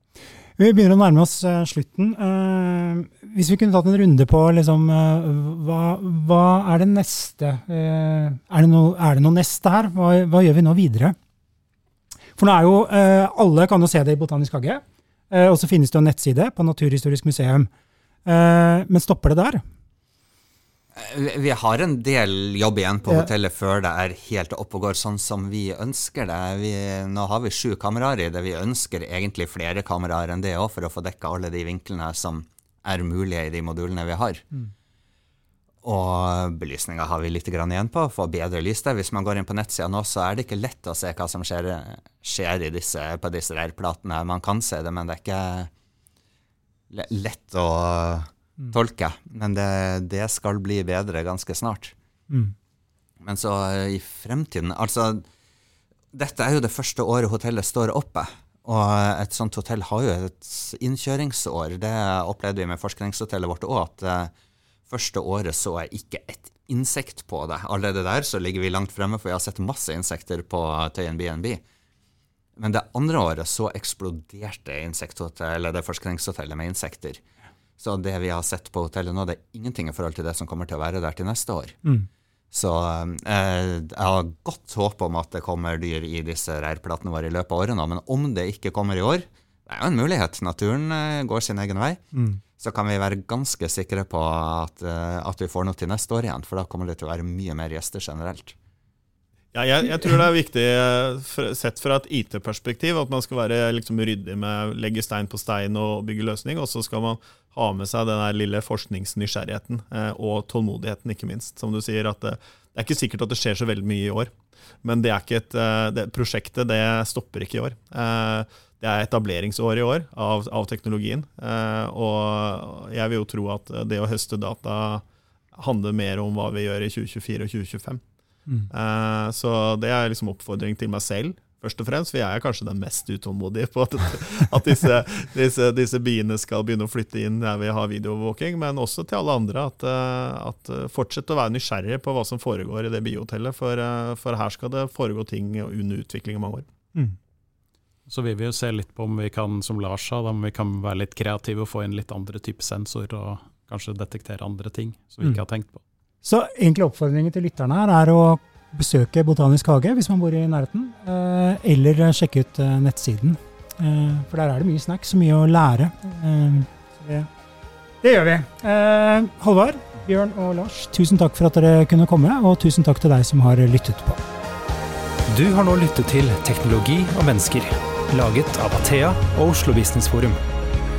Vi begynner å nærme oss uh, slutten. Uh, hvis vi kunne tatt en runde på liksom, uh, hva, hva, er det neste? er, det no, er, det noe neste her? Hva, hva, gjør vi nå videre? For nå er jo Alle kan jo se det i Botanisk hage. og så finnes det en nettside på Naturhistorisk museum. Eh, men stopper det der? Eh, vi har en del jobb igjen på hotellet før det er helt oppe og går sånn som vi ønsker det. Vi, nå har vi sju kameraer i det. Vi ønsker egentlig flere kameraer enn det òg, for å få dekka alle de vinklene som er mulige i de modulene vi har. Mm. Og belysninga har vi litt igjen på, få bedre lys der. Hvis man går inn på nettsida nå, så er det ikke lett å se hva som skjer, skjer disse, på disse reirplatene. Man kan se det, men det er ikke lett å mm. tolke. Men det, det, skal bli bedre ganske snart. Mm. Men så eh, i fremtiden Altså, dette er jo det første året hotellet står oppe. Og et sånt hotell har jo et innkjøringsår. Det opplevde vi med forskningshotellet vårt òg, at det første året så jeg ikke et insekt på det. Allerede der så ligger vi langt fremme, for jeg har sett masse insekter på Tøyen BNB. Men det andre året så eksploderte eller det forskningshotellet med insekter. Så det vi har sett på hotellet nå, det er ingenting i forhold til det som kommer til å være der til neste år. Mm. Så eh, jeg har godt håp om at det kommer dyr i disse reirplatene våre i løpet av året nå. Men om det ikke kommer i år, det er jo en mulighet. Naturen eh, går sin egen vei. Mm. så kan vi være ganske sikre på at, eh, at vi får noe til neste år igjen. For da kommer det til å være mye mer gjester generelt. Ja, jeg, jeg, tror det er viktig eh, sett fra et IT-perspektiv at man skal være liksom ryddig med å legge stein på stein og bygge løsning. Og så skal man ha med seg den lille forskningsnysgjerrigheten eh, og tålmodigheten, ikke minst. Som du sier, at det, det, er ikke sikkert at det skjer så veldig mye i år. Men det er ikke et, det, prosjektet det stopper ikke i år. Eh, det er etableringsår i år av, av teknologien. Eh, og jeg vil jo tro at det å høste data handler mer om hva vi gjør i 2024 og 2025. Mm. Eh, så det er liksom oppfordring til meg selv, først og fremst. For jeg er kanskje den mest utålmodige på at, at disse, disse, disse, biene skal begynne å flytte inn der vi har videoovervåking. Men også til alle andre. At, eh, at fortsett å være nysgjerrig på hva som foregår i det biohotellet. For, eh, for her skal det foregå ting under utvikling i mange år. Mm. Så vi vil jo se litt på om vi kan, som Lars sa, om vi kan være litt kreative og få inn litt andre typer sensorer og kanskje detektere andre ting som vi ikke mm. har tenkt på. Så egentlig oppfordringen til lytterne her er å besøke Botanisk hage hvis man bor i nærheten, eh, eller sjekke ut eh, nettsiden. Eh, for der er det mye snacks og mye å lære. Det, det gjør vi. Halvard, Bjørn og Lars, tusen takk for at dere kunne komme, og tusen takk til deg som har lyttet på. Du har nå lyttet til Teknologi og mennesker laget av Athea og Oslo Business Forum.